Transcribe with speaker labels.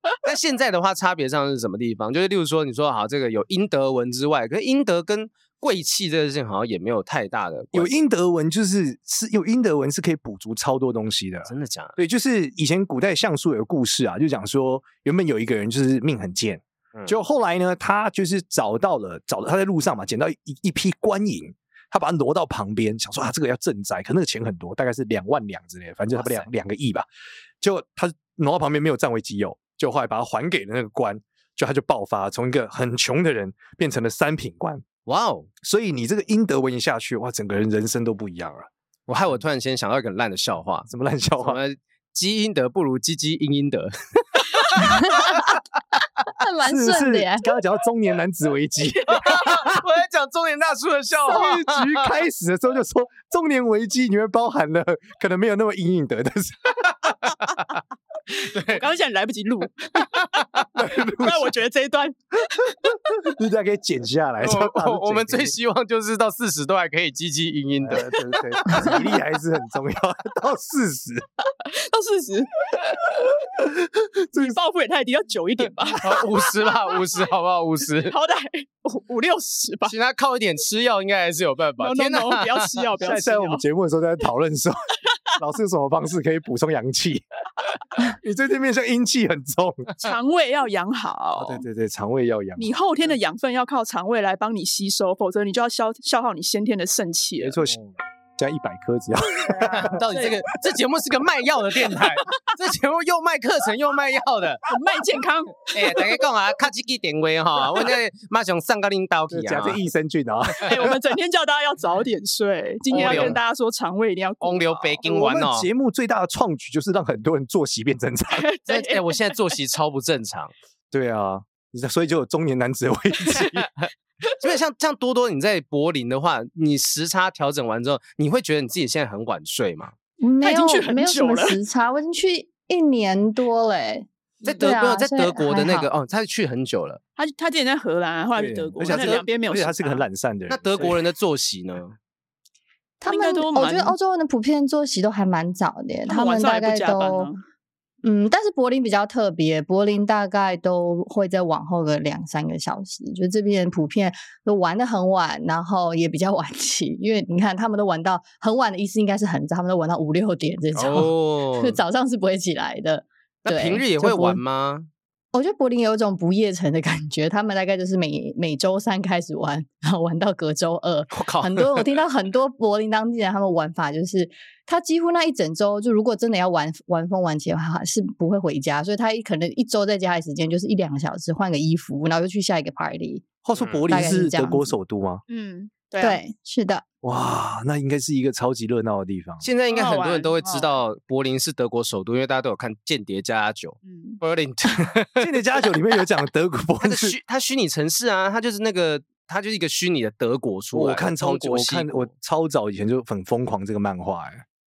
Speaker 1: 那现在的话，差别上是什么地方？就是例如说，你说好这个有英德文之外，可是英德跟贵气这件事情好像也没有太大的
Speaker 2: 有
Speaker 1: 关系。
Speaker 2: 英德文就是是有英德文是可以补足超多东西的。
Speaker 1: 真的假的？
Speaker 2: 对，就是以前古代相术有个故事啊，就讲说原本有一个人就是命很贱，
Speaker 1: 嗯
Speaker 2: 就后来呢，他就是找到了，找到他在路上嘛，捡到一一批官银，他把它挪到旁边，想说啊，这个要赈灾，可那个钱很多，大概是两万两之类的，反正差不多
Speaker 1: 哇
Speaker 2: 两两个亿吧。结果他挪到旁边没有占为己有，就后来把它还给了那个官，就他就爆发，从一个很穷的人变成了三品官。
Speaker 1: 哇哦！
Speaker 2: 所以你这个英德文一下去，哇，整个人人生都不一样了。
Speaker 1: 我害我突然间想到一个很烂的笑话，
Speaker 2: 什么烂笑
Speaker 1: 什
Speaker 2: 话？
Speaker 1: 么积阴德不如积积阴阴 德。
Speaker 3: 还蛮
Speaker 2: 是不
Speaker 3: 顺
Speaker 2: 是
Speaker 3: 的耶。
Speaker 2: 刚刚讲到中年男子危机，
Speaker 1: 我在讲中年大叔 的笑话。
Speaker 2: 上一局开始的时候就说中年危机里面包含了可能没有那么隐隐的，但是
Speaker 4: 我刚刚现在来不及 录，不然我觉得这一段
Speaker 2: 大家可以剪下来。这样把它
Speaker 1: 哦我我们
Speaker 2: 剪
Speaker 1: 最
Speaker 2: 给
Speaker 1: 希望就是到四十都还可以积积阴阴
Speaker 2: 你
Speaker 1: 德。
Speaker 2: 呃对对 对，体力还是很重要。到四十，
Speaker 4: 到四十，你抱负也太低，要久一点
Speaker 1: 哎
Speaker 4: 吧，
Speaker 1: 五十吧，五十好不好？五 十，
Speaker 4: 好歹五五六十吧。
Speaker 1: 其他靠一点吃药应该还是有办法。
Speaker 4: no
Speaker 1: 天
Speaker 4: no
Speaker 1: 哪
Speaker 4: no，不要吃
Speaker 1: 哦
Speaker 4: 药，不要
Speaker 2: 下
Speaker 4: 吃
Speaker 2: 在
Speaker 4: 药
Speaker 2: 我。们节目的时候在讨论说，老师有什么方式可以补充阳 气？你最近面向阴气很重，哦
Speaker 4: 肠胃要养好。
Speaker 2: 对嗯对对，肠胃要养。
Speaker 4: 你后天的养分要靠肠胃来帮你吸收，否则你就要消消耗你先天的肾气
Speaker 1: 哦
Speaker 2: 没
Speaker 4: 了。
Speaker 2: 错，加一百颗只要
Speaker 1: 到底这个这节目是个卖药的电台，这节目又卖课程又卖药的。
Speaker 4: 我卖健 康，
Speaker 1: 哎、大家讲啊，卡叽叽点位哈，我这马上上个领导去
Speaker 2: 加
Speaker 1: 啊，
Speaker 2: 这益生 菌啊。
Speaker 4: 哎，我们整天叫大家要早点睡，今天要
Speaker 1: 哦哟
Speaker 4: 跟大家说肠胃一定要顾
Speaker 1: 风流
Speaker 4: 好
Speaker 1: 北京
Speaker 2: 我
Speaker 1: 丸
Speaker 2: 们
Speaker 1: 哦。
Speaker 2: 节目最大的创举就是让很多人作息变正常。
Speaker 1: 哎、哎我现在作息超不正常，
Speaker 2: 对啊，所以就有中年男子的危机。
Speaker 1: 因为像像多多你在柏林的话，你时差调整完之后，你会觉得你自己现在很晚睡吗？
Speaker 3: 没
Speaker 4: 他已经
Speaker 3: 有
Speaker 4: 去很
Speaker 3: 没有什
Speaker 4: 久
Speaker 3: 么
Speaker 4: 了
Speaker 3: 时差，我已经去一年多嘞、
Speaker 1: 在
Speaker 3: 对
Speaker 1: 德国，
Speaker 3: 啊
Speaker 1: 在
Speaker 3: 所以
Speaker 1: 德国的
Speaker 3: 还
Speaker 1: 那
Speaker 3: 好
Speaker 1: 个哦，他去很久了。
Speaker 4: 他他之前在荷兰，后来去
Speaker 2: 对
Speaker 4: 德国，
Speaker 2: 而且他
Speaker 4: 那
Speaker 2: 是个
Speaker 4: 两边没有
Speaker 2: 而
Speaker 4: 时
Speaker 2: 且
Speaker 4: 差。
Speaker 2: 他是个很懒散的人。
Speaker 1: 那德
Speaker 2: 所以
Speaker 1: 国人的作息 呢？
Speaker 3: 他
Speaker 4: 应该
Speaker 3: 们
Speaker 4: 都
Speaker 3: 我觉得
Speaker 4: 蛮
Speaker 3: 欧洲人的普遍作息都还蛮早的耶，
Speaker 4: 他
Speaker 3: 他
Speaker 4: 们晚
Speaker 3: 们
Speaker 4: 上
Speaker 3: 大
Speaker 4: 也不
Speaker 3: 概
Speaker 4: 加班
Speaker 3: 都
Speaker 4: 啊。
Speaker 3: 嗯，但是柏林比较特别，柏林大概都会再往后个两三个小时，就这边人普遍都玩的很晚，然后也比较晚起，因为你看他们都玩到很晚的意思应该是很早，他们都玩到五六点这种，
Speaker 1: 哦
Speaker 3: 早上是不会起来的。
Speaker 1: 那
Speaker 3: 对
Speaker 1: 平日也
Speaker 3: 就
Speaker 1: 会
Speaker 3: 不
Speaker 1: 玩吗？
Speaker 3: 我觉得柏林有一种不夜城的感觉，他们大概就是每每周三开始玩，然后玩到隔周二。
Speaker 1: 我靠，
Speaker 3: 很多我听到很多柏林当地人他们玩法就是，他几乎那一整周，就如果真的要玩玩疯玩起的话，是不会回家，所以他一可能一周在家的时间就是一两个小时，换个衣服，然后就去下一个 party。
Speaker 2: 话说柏
Speaker 3: 大
Speaker 2: 林
Speaker 3: 概是
Speaker 2: 是
Speaker 3: 这
Speaker 2: 德
Speaker 3: 样
Speaker 2: 国
Speaker 3: 子
Speaker 2: 首都吗？
Speaker 4: 嗯，对
Speaker 3: 对,、
Speaker 4: 啊
Speaker 3: 是的，
Speaker 2: 哇，那应该是一个超级热闹的地方。
Speaker 1: 现在应该
Speaker 4: 很好
Speaker 1: 很多人
Speaker 4: 玩
Speaker 1: 都会
Speaker 4: 很
Speaker 2: 嗯
Speaker 1: 知
Speaker 4: 好
Speaker 1: 道柏林是德国首都，因为大家都有看《间谍加加九
Speaker 4: 嗯》
Speaker 1: （Berlin），
Speaker 2: 《间谍加九》里面有讲德国柏
Speaker 1: 它
Speaker 2: 林
Speaker 1: 的
Speaker 2: 是
Speaker 1: 虚，它虚拟城市啊，它就是那个，它就是一个虚拟的德国出来。
Speaker 2: 我看超
Speaker 1: 中
Speaker 2: 级，
Speaker 1: 国
Speaker 2: 我
Speaker 1: 西
Speaker 2: 看我
Speaker 1: 国
Speaker 2: 超早以前就很疯狂这个漫画，哎，